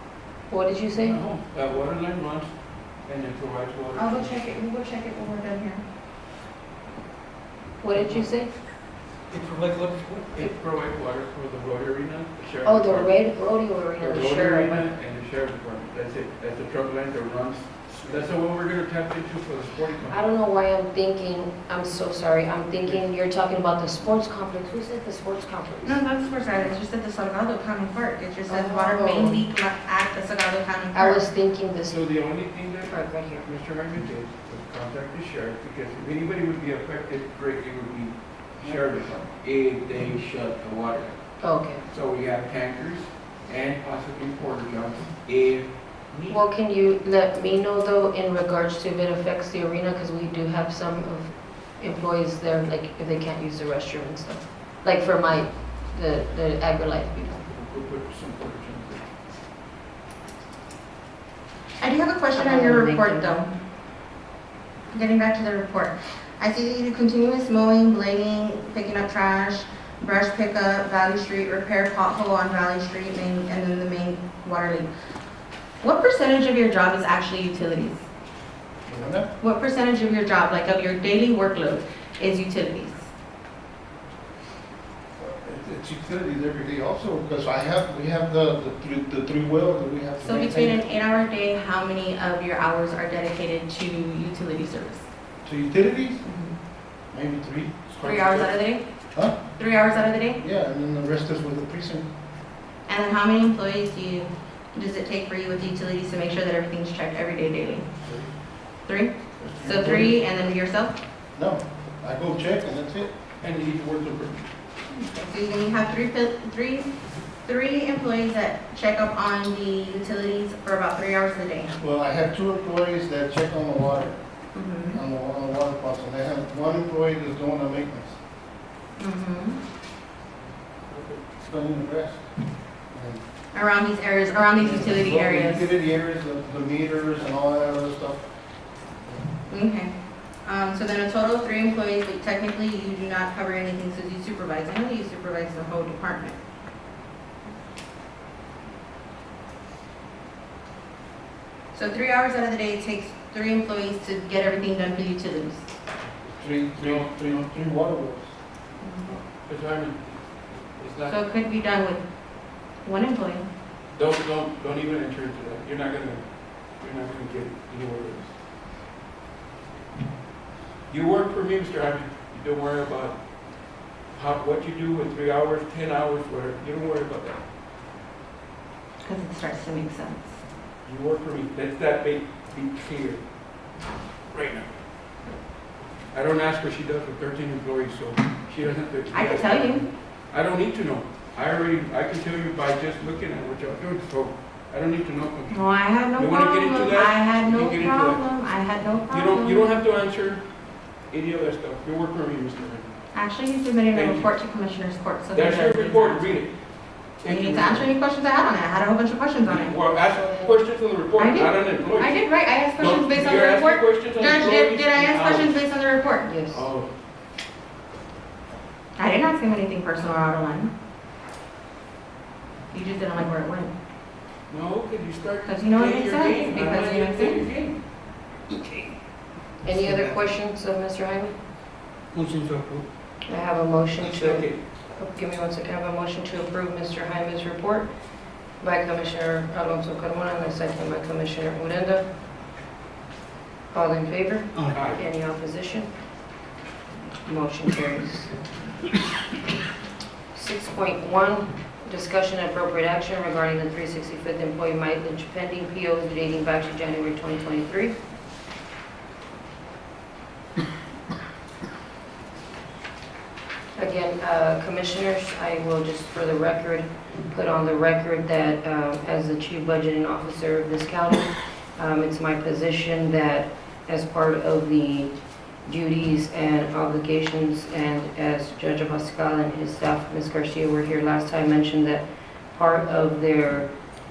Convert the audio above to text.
What did you say? no, that water line runs and it provides water. I will check it, we will check it when we're done here. What did you say? It provides what, what- it, It provides water for the road arena, the sheriff. Oh, the department. red rodeo The arena, the road sheriff. arena and the sheriff department, that's it, that's the truck line that runs, that's the one we're gonna tap into for the sporting I complex. don't know why I'm thinking, I'm so sorry, I'm thinking you're talking about the sports complex. Who said the sports No, complex? that's where it's just at the Salgado County Park, it just says water Oh. main leak li- at the Salgado County I Park. was thinking this, So the only thing that Right, right here. Mr. Hyman did was contact the sheriff, because if anybody would be affected, greatly would be sheriff department, if they shut the water. down. okay. So we have tankers and possibly porta johns if needed. Well, can you let me know though in regards to if it affects the arena? Because we do have some of employees there, like if they can't use the restroom and stuff. Like for my, the, the agri-life people. We'll put some porta johns there. I do have a question on your report, though. Getting back to the report. I see that you do continuous mowing, blading, picking up trash, brush pickup, Valley Street, repair pothole on Valley Street, main, and then the main water leak. What percentage of your job is actually utilities? What percentage of your job, like of your daily workload, is utilities? It's utilities every day also, because I have, we have the, the three, the three well that we have. to So between maintain. an eight-hour day, how many of your hours are dedicated to utility service? To utilities, Mm-hmm. maybe three. Three hours out of the day? Huh? Three hours out of the day? Yeah, and then the rest is with the precinct. And then how many employees do you, does it take for you with the utilities to make sure that everything's checked every day daily? Three? So three and then yourself? No, I go check and that's it. And each work the, So you can have three, fil- three, three employees that check up on the utilities for about three hours a day. Well, I have two employees that check on the water, Mm-hmm. on the, on the water faucet. I have one employee that's doing the maintenance, Mhm. cleaning the rest. And Around these areas, around these utility Well, the areas. Utility areas, the- the meters and all that other stuff. Okay. Um, so then a total of three employees, but technically you do not cover anything since you supervise. I know you supervise the whole department. So three hours out of the day it takes three employees to get everything done for utilities. Three, three, three, three water wells. it's, I mean, it's not, So it could be done with one employee. don't, don't, don't even enter into that, you're not gonna, you're not gonna get anywhere with this. You work for me, Mr. Hyman, you don't worry about how, what you do in three hours, ten hours, whatever, you don't worry about that. Because it starts to make sense. You work for me, let that be, be clear, right now. I don't ask what she does with thirteen employees, so she doesn't. have to- I can tell you. I don't need to know. I already, I can tell you by just looking at what y'all doing, so I don't need to know. No, I had no You wanna get into problem. that? I had You no get into that. problem. I had no You problem. don't, you don't have to answer any of that stuff. You work for me, Mr. Herman. Actually, you submitted Thank a you. report to Commissioner's Court, so. That's there your it is. report, read it. You Thank need you. to answer any questions I had on it. I had a whole bunch of questions on it. Well, ask questions on the report, I did. not on the employees. I did, right, I asked No, questions based on the you're asking report. questions on Judge, did, employees did I and ask hours. questions based on the report? Yes. Oh, I didn't ask him anything personal or out of line. You just didn't like where it went. no, could you start? Because you know what playing it your says, game? I'm because not you know what it playing your game. Any other questions of Mr. Hyman? motion to approve. I have a motion to, oh, Second. give me one second, I have a motion to approve Mr. Hyman's report by Commissioner Alonso Carmona and a second by Commissioner Odena. All in favor? Aye. Any opposition? Motion carries. 6.1, discussion and appropriate action regarding the 365th employee mileage pending POs dating back to January 2023. Again, uh, commissioners, I will just for the record, put on the record that um, as the chief budgeting officer of this county, um, it's my position that as part of the duties and obligations, and as Judge Abascal and his staff, Ms. Garcia, were here last time, mentioned that part of their